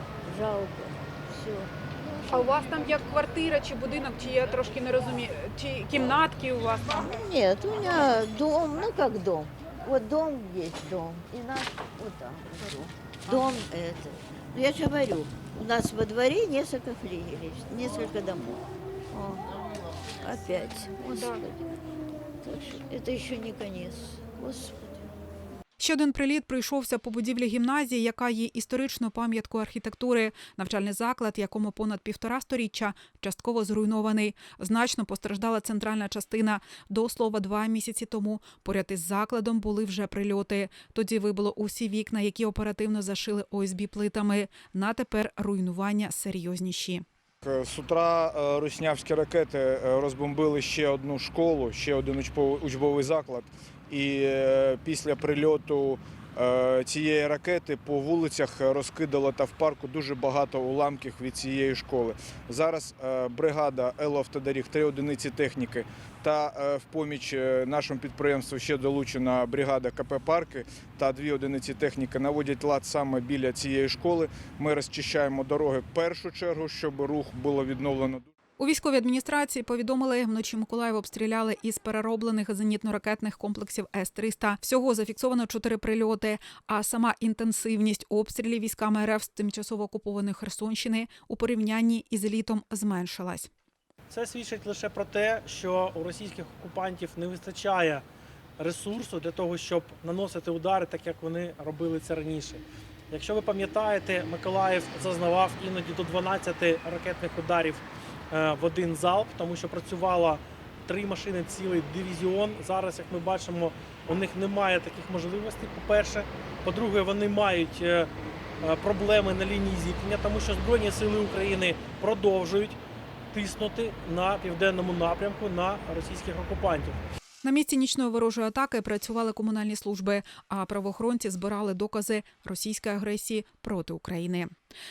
Жалко. Все. А у вас там як квартира чи будинок, чи я трошки не розумію, чи кімнатки у вас там? Нет, у меня дом, ну как дом. Вот дом есть дом, и наш вот там дом. Дом это. Ну я же говорю, у нас во дворе несколько флигелей, несколько домов. О, опять, Господи. Так что это еще не конец. Господи. Ще один приліт прийшовся по будівлі гімназії, яка є історичною пам'яткою архітектури. Навчальний заклад, якому понад півтора сторіччя, частково зруйнований. Значно постраждала центральна частина. До слова, два місяці тому поряд із закладом були вже прильоти. Тоді вибило усі вікна, які оперативно зашили ОСБ плитами. На тепер руйнування серйозніші. Е, З утра е, руснявські ракети е, розбомбили ще одну школу, ще один учбовий- заклад. І після прильоту цієї ракети по вулицях розкидало та в парку дуже багато уламків від цієї школи. Зараз е, бригада «Елоавтодоріг», три одиниці техніки та е, в поміч е, нашому підприємству ще долучена бригада КП «Парки» та дві одиниці техніки наводять лад саме біля цієї школи. Ми розчищаємо дороги в першу чергу, щоб рух було відновлено. У військовій адміністрації повідомили, вночі Миколаїв обстріляли із перероблених зенітно-ракетних комплексів С-300. Всього зафіксовано чотири прильоти, а сама інтенсивність обстрілів військами РФ з тимчасово окупованої Херсонщини у порівнянні із літом зменшилась. Це свідчить лише про те, що у російських окупантів не вистачає ресурсу для того, щоб наносити удари, так як вони робили це раніше. Якщо ви пам'ятаєте, Миколаїв зазнавав іноді до 12 ракетних ударів в один залп, тому що працювало три машини, цілий дивізіон. Зараз, як ми бачимо, у них немає таких можливостей. По-перше, по-друге, вони мають е, е, проблеми на лінії зіткнення, тому що Збройні сили України продовжують тиснути на південному напрямку на російських окупантів. На місці нічної ворожої атаки працювали комунальні служби, а правоохоронці збирали докази російської агресії проти України.